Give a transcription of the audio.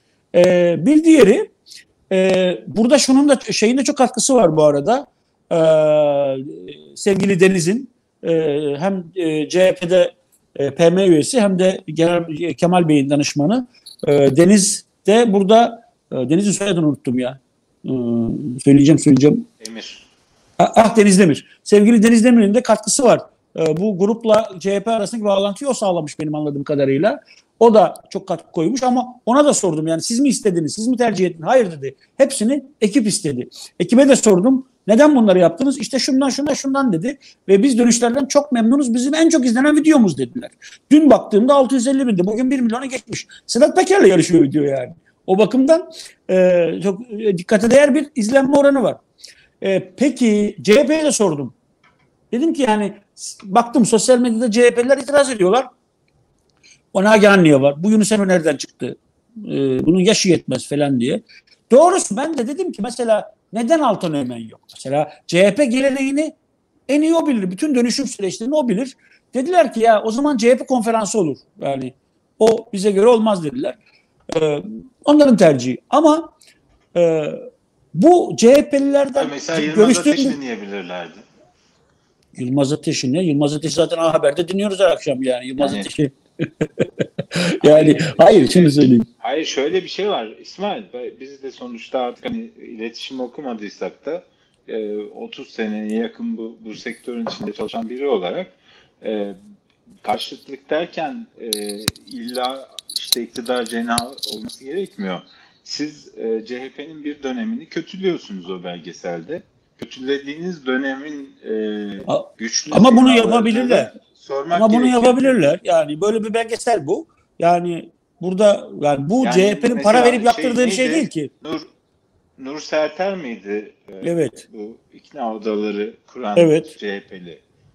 E, bir diğeri e, burada şunun da şeyin de çok katkısı var bu arada. E, sevgili Deniz'in e, hem e, CHP'de e, PM üyesi hem de Genel Kemal Bey'in danışmanı. E, Deniz de burada e, Deniz'in soyadını unuttum ya. E, söyleyeceğim söyleyeceğim. Emir. Ah ah, Deniz Demir. Sevgili Deniz Demir'in de katkısı var. Ee, bu grupla CHP arasındaki bağlantıyı o sağlamış benim anladığım kadarıyla. O da çok katkı koymuş ama ona da sordum yani siz mi istediniz, siz mi tercih ettiniz? Hayır dedi. Hepsini ekip istedi. Ekibe de sordum. Neden bunları yaptınız? İşte şundan şundan şundan dedi. Ve biz dönüşlerden çok memnunuz. Bizim en çok izlenen videomuz dediler. Dün baktığımda 650 bindi. Bugün 1 milyona geçmiş. Sedat Peker'le yarışıyor video yani. O bakımdan e, çok e, dikkate değer bir izlenme oranı var. E, peki CHP'ye de sordum. Dedim ki yani baktım sosyal medyada CHP'liler itiraz ediyorlar. O Nagihan niye var? Bu Yunus Emre nereden çıktı? E, bunun yaşı yetmez falan diye. Doğrusu ben de dedim ki mesela neden Altan Ömen yok? Mesela CHP geleneğini en iyi o bilir. Bütün dönüşüm süreçlerini o bilir. Dediler ki ya o zaman CHP konferansı olur. Yani o bize göre olmaz dediler. E, onların tercihi. Ama e, bu CHP'lilerden Mesela Yılmaz Ateş'i dinleyebilirlerdi. Yılmaz Ateş'i ne? Yılmaz Ateş'i zaten A Haber'de dinliyoruz her akşam yani. Yılmaz Yani- Ateş'i. yani hayır şunu söyleyeyim. Hayır şöyle bir şey var İsmail. Biz de sonuçta artık hani iletişim okumadıysak da e, 30 seneye yakın bu, bu sektörün içinde çalışan biri olarak e, karşıtlık derken e, illa işte iktidar cenahı olması gerekmiyor. Siz e, CHP'nin bir dönemini kötülüyorsunuz o belgeselde. Kötülediğiniz dönemin e, güçlü ama bunu yapabilirler. Sormak Ama bunu gerekir. yapabilirler. Yani böyle bir belgesel bu. Yani burada yani bu Yani CHP'nin para verip şey yaptırdığı bir şey değil ki. Nur Nur Serter miydi? e, Evet. Bu ikna odaları kuran Evet. CHP'li.